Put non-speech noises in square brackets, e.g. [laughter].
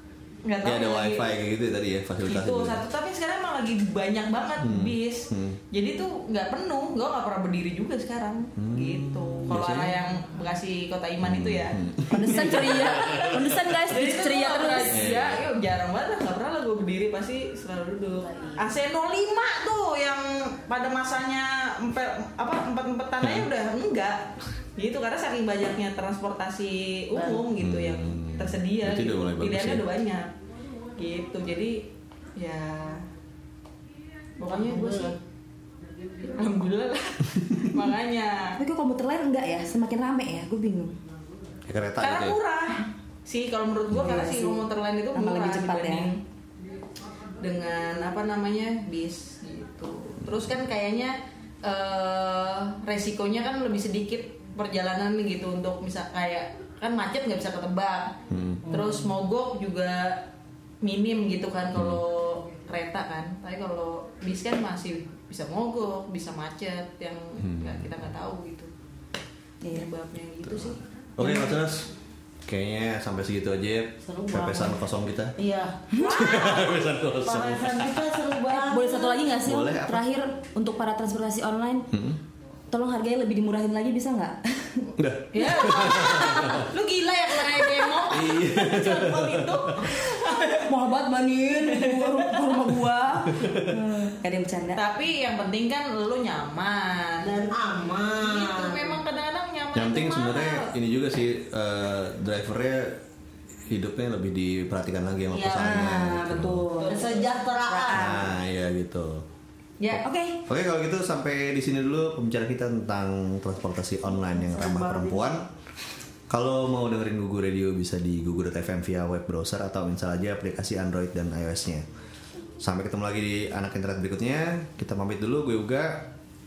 Nggak tahu Ya ada ya, lagi. wifi kayak gitu ya tadi ya fasilitas itu itu. satu tapi sekarang emang lagi banyak banget Hmm. bis Hmm. jadi tuh nggak penuh gue nggak pernah berdiri juga sekarang gitu Hmm, kalau Biasanya- Hmm, arah yang bekasi kota iman itu ya Pantesan ceria. Pantesan guys, jadi itu ceria gua nggak terus. pernah- ya, ya jarang banget nggak pernah lah gue berdiri pasti selalu duduk AC 05 tuh yang pada masanya empe, apa empat empatan aja Hmm. udah enggak gitu karena saking banyaknya transportasi umum gitu Hmm. yang tersedia Itu udah gitu. mulai bagus pilihannya ya. udah banyak gitu jadi ya pokoknya gue sih alhamdulillah [laughs] lah. makanya Tapi kok komuter lain enggak ya? Semakin rame ya, gue bingung. Ya, kereta karena gitu ya. murah sih kalau menurut gua Iya karena si sih. komuter lain itu Tambah murah lebih cepat ya. dibanding dengan apa namanya bis gitu terus kan kayaknya eh, resikonya kan lebih sedikit perjalanan gitu untuk misal kayak kan macet nggak bisa ketebak Hmm. terus mogok juga minim gitu Hmm. kan kalau kereta kan tapi kalau bis kan masih bisa mogok bisa macet yang Hmm. nggak- kita nggak tahu gitu Iya. penyebabnya gitu sih Oke, Mas Nas. Kayaknya sampai segitu aja ya. Iya. Seru banget. Pepesan kosong kita. Iya. [laughs] Pepesan kosong. Pembahasan kita seru banget. Eh, Boleh satu lagi nggak sih? Boleh, apa? Terakhir untuk para transportasi online, tolong harganya lebih dimurahin lagi bisa nggak? [laughs] Udah. Ya. [laughs] lu gila ya kemarin ada demo. Iya. Contoh itu. Mahal banget manin, rumah, rumah gua. Gak Hmm, ada yang bercanda. Tapi yang penting kan lu nyaman. dan aman. Itu memang kadang-kadang nyaman. Yang penting itu mahal. sebenarnya ini juga sih eh, drivernya hidupnya lebih diperhatikan lagi sama Iya, perusahaannya. Nah, gitu. betul. Kesejahteraan. Nah, ya gitu. Ya, Oke, Oke, kalau gitu sampai di sini dulu pembicaraan kita tentang transportasi online yang ramah perempuan. Kalau mau dengerin Gugu Radio bisa di gugu.fm via web browser atau install aja aplikasi Android dan iOS-nya. Sampai ketemu lagi di anak internet berikutnya. Kita pamit dulu, gue Uga